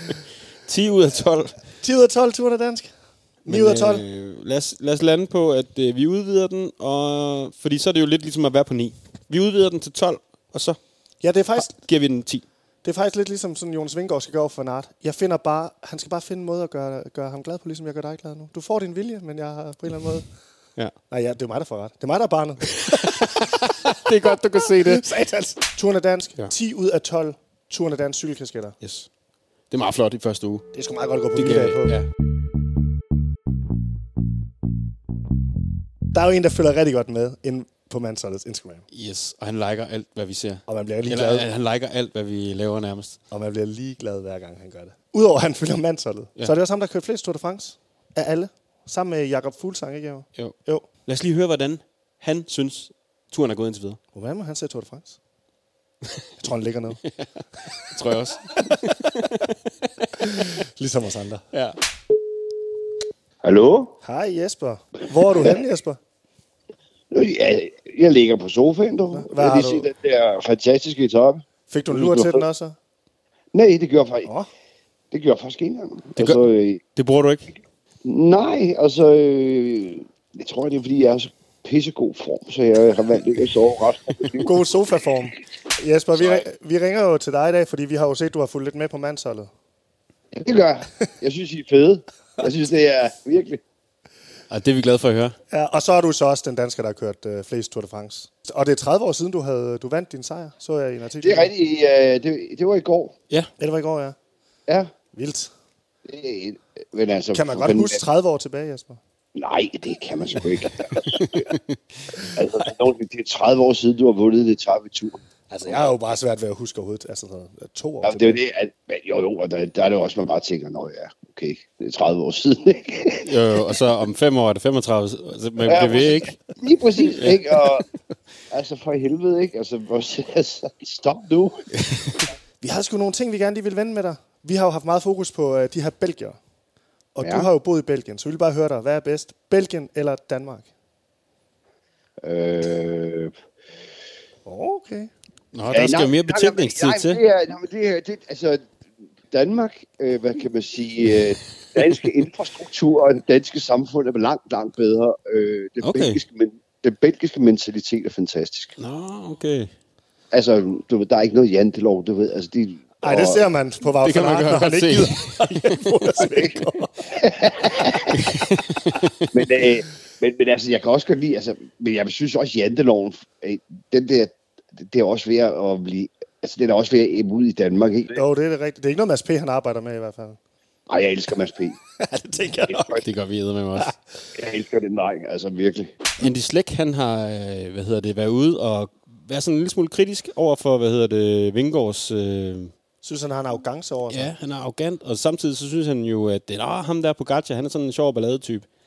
10 ud af 12. 10 ud af 12 turen er dansk. 9 ud af 12. Øh, lad, os, lad os lande på, at øh, vi udvider den, og, fordi så er det jo lidt ligesom at være på 9. Vi udvider den til 12, og så Ja, det er faktisk, giver vi den 10. det er faktisk lidt ligesom sådan, Jonas Vingård skal gøre for Nart. Jeg finder bare, han skal bare finde en måde at gøre, gøre ham glad på, ligesom jeg gør dig glad nu. Du får din vilje, men jeg har på en eller anden måde... Ja. Nej, ja, det er mig, der får ret. Det er mig, der er barnet. Det er godt, du kan se det. Satans. Turen er dansk. Ja. Ja. 10 ud af 12 turen er dansk cykelkasketter. Yes. Det er meget flot i første uge. Det skal meget godt gå på Det det på. ja. Der er jo en, der følger rigtig godt med inde på Mansholdets Instagram. Yes, og han liker alt, hvad vi ser. Og man bliver Eller, ligeglad, øh, han liker alt, hvad vi laver nærmest. og man bliver ligeglad hver gang han gør det. Udover at han følger Mansholdet. Ja. Ja. Så er det også ham, der har kørt flest Tour de France af alle. Sammen med Jakob Fuglsang, ikke? Jo. Jo. jo. Lad os lige høre, hvordan han synes, turen er gået indtil videre. Hvordan må han se Tour de France? Jeg tror, han ligger ned. Det tror jeg også. ligesom os andre. ja. Hallo? Hej Jesper. Hvor er du henne, Jesper? Jeg, jeg ligger på sofaen, du. Hvad har jeg lige du? se den der fantastiske etape. Fik du en lur til den også? så? Nej, det gjorde jeg faktisk, Nå. det gjorde jeg faktisk ikke engang. Det altså, gør- øh, Det bruger du ikke? nej, altså... Øh, jeg tror, det er, fordi jeg er i så pissegod form, så jeg har valgt ikke at sove resten af mit liv. God sofaform. Jesper, vi, ri- vi ringer jo til dig i dag, fordi vi har jo set, at du har fulgt lidt med på Mansholdet. Det gør jeg. Jeg synes, I er fede. Jeg synes, det er virkelig... Og det er vi glade for at høre. Ja, og så er du så også den dansker, der har kørt øh, flest Tour de France. Og det er 30 år siden, du, havde, du vandt din sejr, så jeg i en artikel. Det er rigtigt. Øh, det, det var i går. Ja, Ja, det var i går, ja. Ja. Vildt. Øh, men altså, Kan man for godt fanden, huske 30 år tilbage, Jesper? Nej, det kan man sgu ikke. altså, der er nogen, det er 30 år siden, du har vundet det tab i tur. Altså, jeg har jo bare svært ved at huske overhovedet. Altså, sådan, to år Ja, det er jo det, at, men jo, jo, og der, der er det jo også, man bare tænker, nå ja, okay, det er 30 år siden, ikke? jo, jo, og så om fem år er det 35. Altså, man Ja, bliver ved, præcis. ikke? Lige præcis, ikke? Og, altså, for helvede, ikke? Altså, hvor- altså stop nu. Vi havde sgu nogle ting, vi gerne lige ville vende med dig. Vi har jo haft meget fokus på øh, de her belgier. Og ja. Ja. du har jo boet i Belgien, så vi vil bare høre dig. Hvad er bedst, Belgien eller Danmark? Øh, Okay. Nå, der skal jo mere betænkningstid nej, til. Nej, det er, nej, men det er, det, altså, Danmark, øh, hvad kan man sige, øh, danske infrastruktur og det danske samfund er langt, langt bedre. Øh, det, Okay. belgiske, men, den belgiske mentalitet er fantastisk. Nå, okay. Altså, du, ved, der er ikke noget jantelov, du ved. Altså, de, Ej, det ser man på Vav Det kan man Fanart, når han godt ikke se. gider. Jonas Vingegaard. men, øh, men, men altså, jeg kan også godt lide, altså, men jeg synes også, janteloven, øh, den der, det er også ved at blive, altså, den er også ved at emme ud i Danmark, ikke? jo, det er det rigtigt. Det er ikke noget, Mads P. han arbejder med i hvert fald. Ej, jeg elsker Mads P. Ja, det tænker jeg nok. Det gør vi med mig også. Jeg elsker den dreng, altså virkelig. Andy Slæk, han har, øh, hvad hedder det, været ude og været sådan en lille smule kritisk over for, hvad hedder det, Vingårds... Øh, Synes han har en arrogance over sig? ja, han er arrogant, og samtidig så synes han jo, at det er ham der på Gacha, han er sådan en sjov balladetype.